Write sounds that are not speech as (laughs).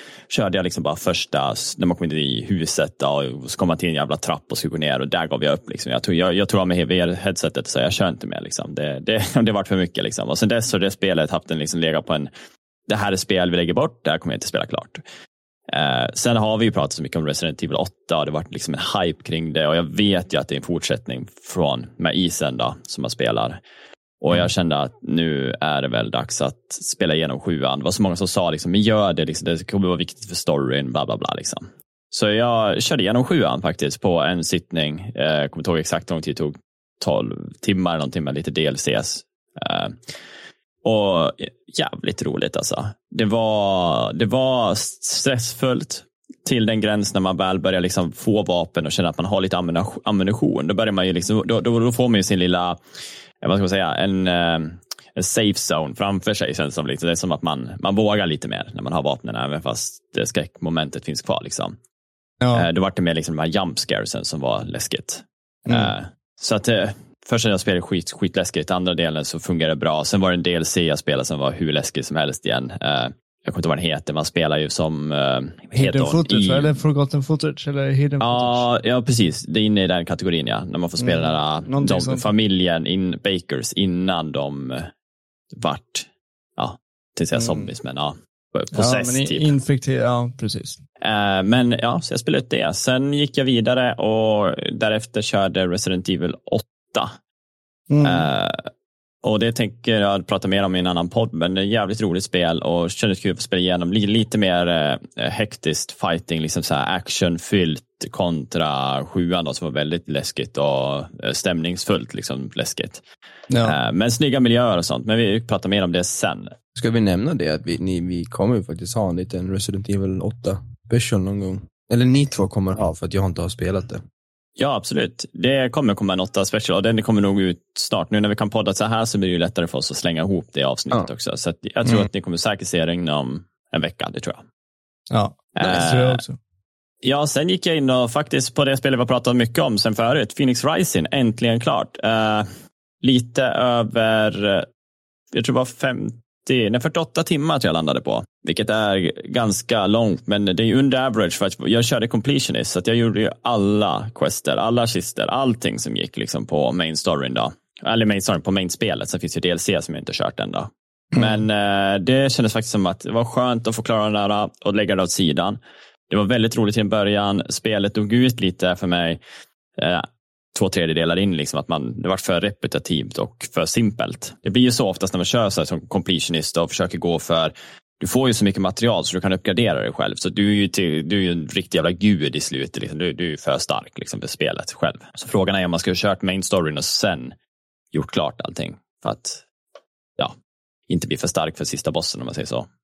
körde jag liksom bara första, när man kom in i huset då, och så kom man till en jävla trapp och skulle gå ner och där gav jag upp. Liksom. Jag, tog, jag, jag tog av mig VR-headsetet så jag kör inte mer. Liksom. Det, det, (laughs) det varit för mycket. Liksom. Och sen dess har det spelet haft en liksom legat på en, det här är spel vi lägger bort, det här kommer jag inte spela klart. Eh, sen har vi ju pratat så mycket om Resident Evil 8 och det har varit liksom en hype kring det och jag vet ju att det är en fortsättning från med isen då, som man spelar. Och jag kände att nu är det väl dags att spela igenom sjuan. Det var så många som sa liksom, men gör det, liksom, det kommer vara viktigt för storyn, bla bla bla. Liksom. Så jag körde igenom sjuan faktiskt på en sittning. Eh, Jag kommer inte ihåg exakt hur lång tid det tog, 12 timmar någonting med lite DLCs. Och jävligt roligt alltså. Det var, det var stressfullt till den gräns när man väl börjar liksom få vapen och känna att man har lite ammunition-. Då, börjar man ju liksom, då, då, då får man ju sin lilla, eh, vad ska man säga, en, eh, en safe zone framför sig. Känns som, liksom. Det är som att man, man vågar lite mer när man har vapnen, även fast det skräckmomentet finns kvar. Liksom. Ja. Eh, Då var det mer liksom de här jump scaresen som var läskigt. Mm. Så att första delen jag spelade skit, skitläskigt, andra delen så fungerade det bra. Sen var det en DLC jag spelade som var hur läskig som helst igen. Eh, jag kommer inte ihåg vad den heter, man spelar ju som... Uh, hidden footage, i... eller forgotten footage, eller hidden ja, footage. Ja, precis. Det är inne i den kategorin, ja. När man får spela mm. där, de, familjen, in, Bakers, innan de uh, vart, ja, till säga mm. zombies, men ja, possess ja, typ. Infekterad, ja precis. Uh, men ja, så jag spelade ut det. Sen gick jag vidare och därefter körde Resident Evil 8. Mm. Uh, och det tänker jag prata mer om i en annan podd, men det är ett jävligt roligt spel och kändes kul att spela igenom. Lite mer eh, hektiskt fighting, liksom så här actionfyllt kontra sjuan då, som var väldigt läskigt och eh, stämningsfullt, liksom läskigt. Ja. Eh, men snygga miljöer och sånt, men vi pratar mer om det sen. Ska vi nämna det att vi, ni, vi kommer ju faktiskt ha en liten Resident Evil 8 special någon gång? Eller ni två kommer ha, för att jag inte har spelat det. Ja, absolut. Det kommer komma en 8 special och den kommer nog ut snart. Nu när vi kan podda så här så blir det lättare för oss att slänga ihop det avsnittet ja. också. Så jag tror mm. att ni kommer säkert se det inom en vecka, det tror jag. Ja, det äh, tror jag också. Ja, sen gick jag in och faktiskt på det spelet vi har pratat mycket om sen förut, Phoenix Rising, äntligen klart. Uh, lite över, jag tror det var 50, nej 48 timmar tror jag landade på. Vilket är ganska långt, men det är under average för att jag körde completionist. Så att jag gjorde ju alla quester, alla kister, allting som gick liksom på main storyn. Då. Eller main storyn på main-spelet. Sen finns ju DLC som jag inte kört än. Då. Mm. Men eh, det kändes faktiskt som att det var skönt att få klara det där och lägga det åt sidan. Det var väldigt roligt i början. Spelet dog ut lite för mig. Eh, två tredjedelar in, liksom, att man, det var för repetitivt och för simpelt. Det blir ju så oftast när man kör så här som completionist och försöker gå för du får ju så mycket material så du kan uppgradera dig själv. Så du är ju, till, du är ju en riktig jävla gud i slutet. Liksom. Du, du är för stark liksom, för spelet själv. Så frågan är om man ska ha kört main storyn och sen gjort klart allting. För att ja, inte bli för stark för sista bossen om man säger så.